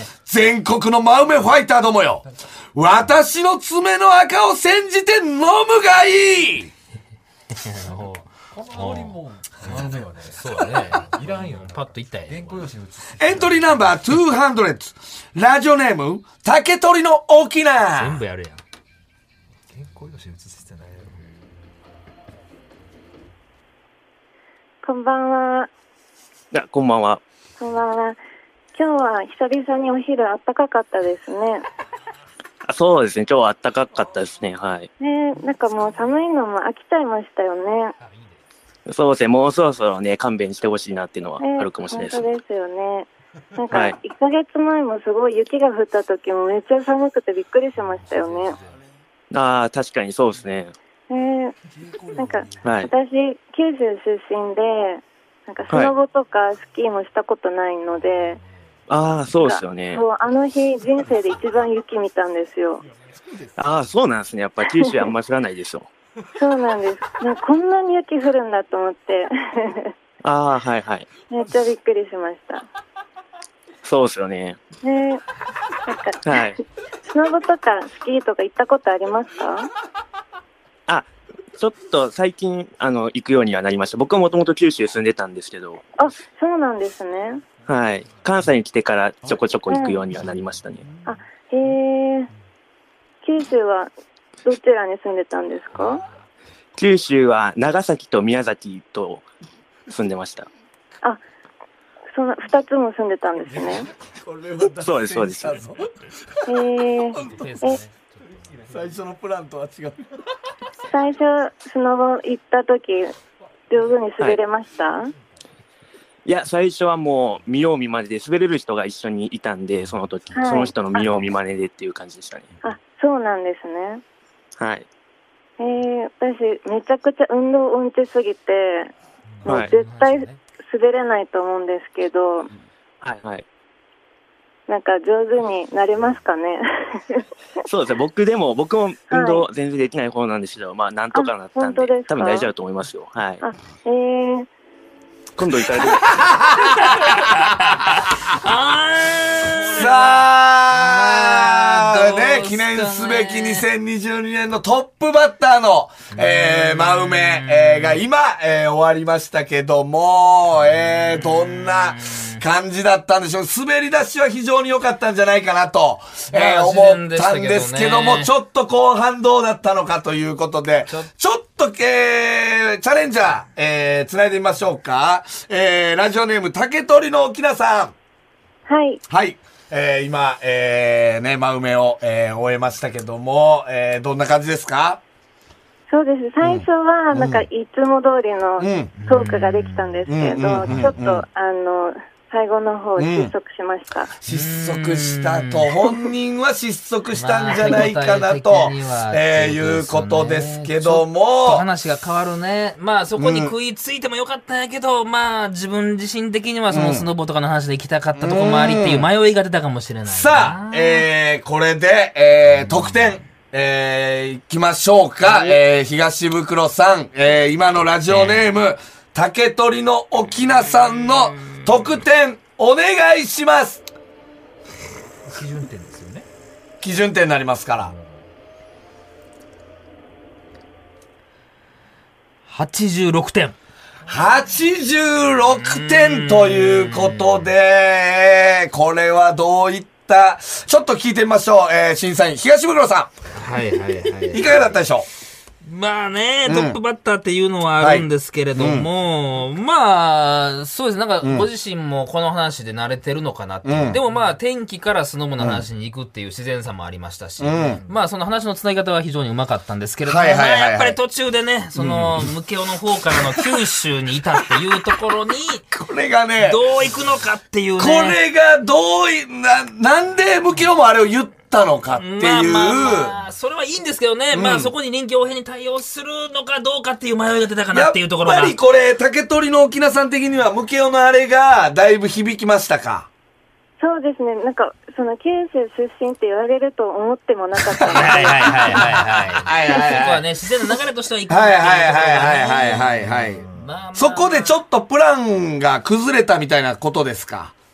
全国の真梅ファイターどもよ。私の爪の赤を煎じて飲むがいいト。香りも真梅はねそうだね。いらんよパッといった原やん。稿用紙に写すエントリーナンバー200。ラジオネーム、竹取の沖全縄。部やるやん。原稿用紙に写すってないよこんばんは。いや、こんばんは。こんばんは。今日は久々にお昼あったかかったですね。あそうですね、今日は暖かかったですね、はい。ねなんかもう寒いのも飽きちゃいましたよね。そうですね、もうそろそろね、勘弁してほしいなっていうのはねあるかもしれないです本ね。当です よね。なんかはい1ヶ月前もすごい雪が降った時もめっちゃ寒くてびっくりしましたよね。ああ、確かにそうですね。ねなんかはい。私、九州出身で、なんかスノボとかスキーもしたことないので、ああ、そうですよね。そうあの日人生で一番雪見たんですよ。ああ、そうなんですね。やっぱ九州あんま降らないでしょ。 そうなんです。ね、こんなに雪降るんだと思って、ああ、はいはい。めっちゃびっくりしました。そうですよね。ねなんか、はい。スノボとかスキーとか行ったことありますかあ、ちょっと最近、あの、行くようにはなりました。僕はもともと九州住んでたんですけど、あ、そうなんですね。はい。関西に来てからちょこちょこ行くようにはなりましたね。へえ。九州はどちらに住んでたんですか九州は長崎と宮崎と住んでました。その二つも住んでたんですね。これは脱そうですそうです線したぞへえ。最初のプランとは違う。最初スノボ行った時上手に滑れました、いや、最初はもう見よう見まねで、滑れる人が一緒にいたんで、その時、はいその人の見よう見まねでっていう感じでしたね。あ、そうなんですね。はい。えー、私めちゃくちゃ運動音痴すぎてもうはい絶対滑れないと思うんですけど、はいはい。なんか上手になりますかねそうですね、僕でも、僕も運動全然できない方なんですけど、まあ、なんとかなったんあ本当ですで、か多分大丈夫だと思いますよ。はい。あえー、今度行 かれてさあーあど、うね、すかね記念すべき2022年のトップバッターの、えー、真梅、えーが今、えー終わりましたけども、えー、どんな感じだったんでしょう。滑り出しは非常に良かったんじゃないかなと、えーまあ思ったんですけども、自然でしたけどねちょっと後半どうだったのかということで、ちちょょっと、えー、チャレンジャー、えー、繋いでみましょうか。えー、ラジオネーム、竹取のきなさん。はいはい。えー、今、えー、ね、真梅を、えー、終えましたけども、えー、どんな感じですかそうです最初はなんかいつも通りのんトークができたんですけど、うんうんうんうんちょっとあの最後の方ん失速しました、失速したと、本人は失速したんじゃないかなと、まあ具体的にはえーっていうことですけども、ちょっと話が変わるね。まあそこに食いついてもよかったんやけど、まあ自分自身的にはそのスノボとかの話で行きたかったとこもありっていう迷いが出たかもしれないな。さあ、えー、これで、えー、得点、えー、いきましょうか。えー、東袋さん、えー、今のラジオネーム、竹取の沖縄さんの得点、お願いします。基準点ですよね。基準点になりますから。 86点。 86点ということで、これはどういった、ちょっと聞いてみましょう。えー、審査員、東袋さはいはいはいん、いかがだったでしょまあね、トップバッターっていうのはあるんですけれども、まあ、そうです。なんか、ご自身もこの話で慣れてるのかなっていう。でもまあ、天気からスノボの話に行くっていう自然さもありましたし、まあ、その話の繋ぎ方は非常にうまかったんですけれども、はまあいはいはいはいやっぱり途中でね、その、ムケオの方からの九州にいたっていうところに、うこれがね、どう行くのかっていうね。これがどうい、な、なんで向きもあれを言ったのかっていう、まあまあまあ、それはいいんですけどね、まあそこに臨機応変に対応するのかどうかっていう迷いが出たかなっていうところやっがぱ。りこれ、竹取の沖縄さん的には、向けのあれが、だいぶ響きましたか。そうですねなんかその九州出身って言われると思ってもなかったのではいはいはいはいはい。はいはいそこは。はいね、自然の流れとしてはいくはいはいはいはいはいはい。そこでちょっょっとプランが崩れたみたいなことですか。